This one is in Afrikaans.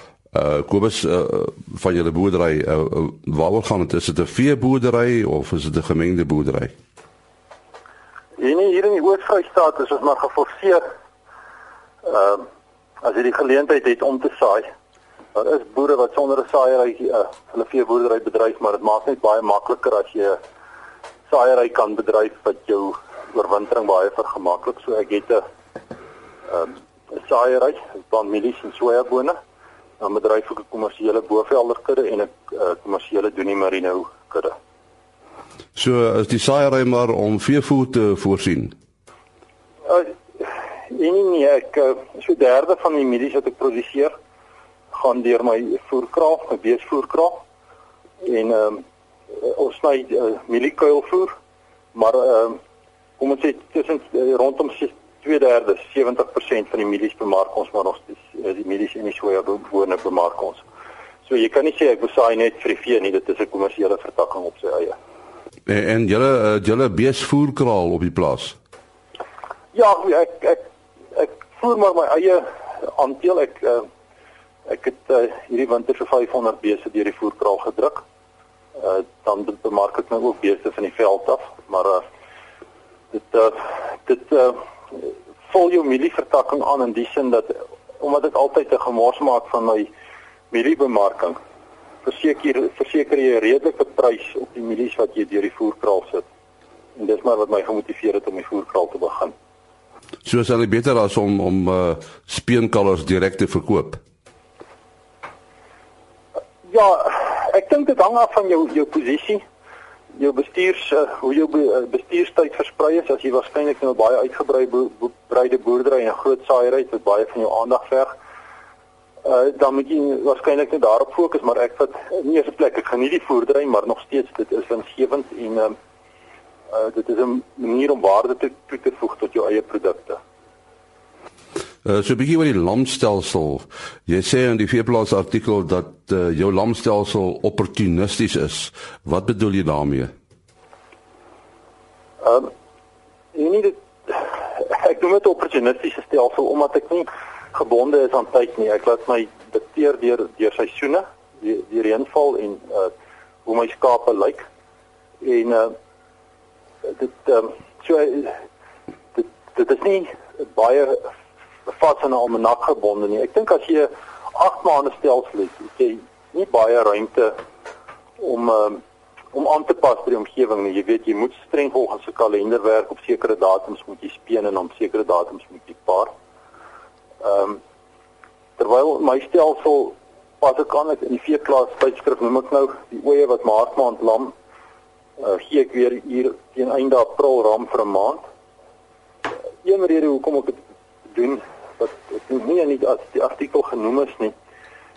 uh Kobus uh, van julle boerdery. Uh, uh, waaroor gaan dit? Is dit 'n veeboerdery of is dit 'n gemengde boerdery? Nee, hier in die Oos-Vrystaat is ons maar geforseer. Ehm uh, as jy die geleentheid het om te saai Daar is boere wat sonder 'n saaiery uh, hulle veeboerdery bedryf, maar dit maak net baie makliker as jy 'n saaiery kan bedryf wat jou oorwintering baie vergemaklik. So ek het 'n ehm, um, saaiery, van mielies en sojabone. Dan bedryf ek 'n kommersiële bovelderkudde en 'n uh, kommersiële Doenie Merino kudde. So is die saaiery maar om veevoer te voorsien. Uh, nee nee, ek uh, so derde van die mielies wat ek produseer gaan deur my voerkraal, my beesvoerkraal. En ehm um, ons sny uh, mieliekuilvoer, maar ehm um, kom ons sê tussen uh, rondom 2/3, 70% van die mielies bemark ons maar die, uh, die mielies en die soja bone bemark ons. So jy kan nie sê ek besaai net vir die vee nie, dit is 'n kommersiële vertakking op sy eie. En, en julle uh, julle beesvoerkraal op die plaas. Ja, ek ek ek voer maar my eie aandeel ek uh, Ek het uh, hierdie winter so 500 beeste deur die voerkraal gedruk. Uh dan bemark ek nou ook beeste van die veld af, maar uh dit uh dit uh vol jou mielievertakking aan in die sin dat omdat ek altyd 'n gemors maak van my mieliebemarking, verseker verseker jy 'n redelike prys op die mielies wat jy deur die voerkraal sit. En dis maar wat my gemotiveer het om die voerkraal te begin. So is dit beter as om om uh speenkalvers direk te verkoop. Ja, ek dink dit hang af van jou jou posisie. Jou bestuurs uh, hoe jou be, uh, bestuurstyd versprei is as jy waarskynlik nou baie uitgebreide bo, breide boerdery en 'n groot saaiery het wat baie van jou aandag verg. Uh dan moet jy waarskynlik net daarop fokus, maar ek vat nie eens 'n plek. Ek geniet die boerdery, maar nog steeds dit is winsgewend en uh dit is 'n manier om waarde te toe te voeg tot jou eie produkte. Uh, so begin met die lamstelsel. Jy sê in die veeplaas artikel dat uh, jou lamstelsel opportunisties is. Wat bedoel jy daarmee? Ehm um, nie dit ek noem dit opportunistiese stelsel omdat ek nie gebonde is aan tyd nie. Ek laat my dikteer deur deur seisoene, die die reënval en uh hoe my skape lyk. En uh dit ehm um, so dit dit is nie baie vas aan 'n almanak gebonde nie. Ek dink as jy 8 maande stelsel het, het jy nie baie ruimte om um, om aan te pas by die omgewing nie. Jy weet jy moet streng volgens 'n kalender werk op sekere datums moet jy speen en op sekere datums moet jy paar. Ehm um, terwyl my stelsel pas ek aan in die veeplaas tydskrif noem ek nou die oeye wat maart maand lam uh, gee ek weer hier teen einde april ram vir 'n maand. Een rede hoekom ek dit doen wat ek nie net as die artikel genoem is nie.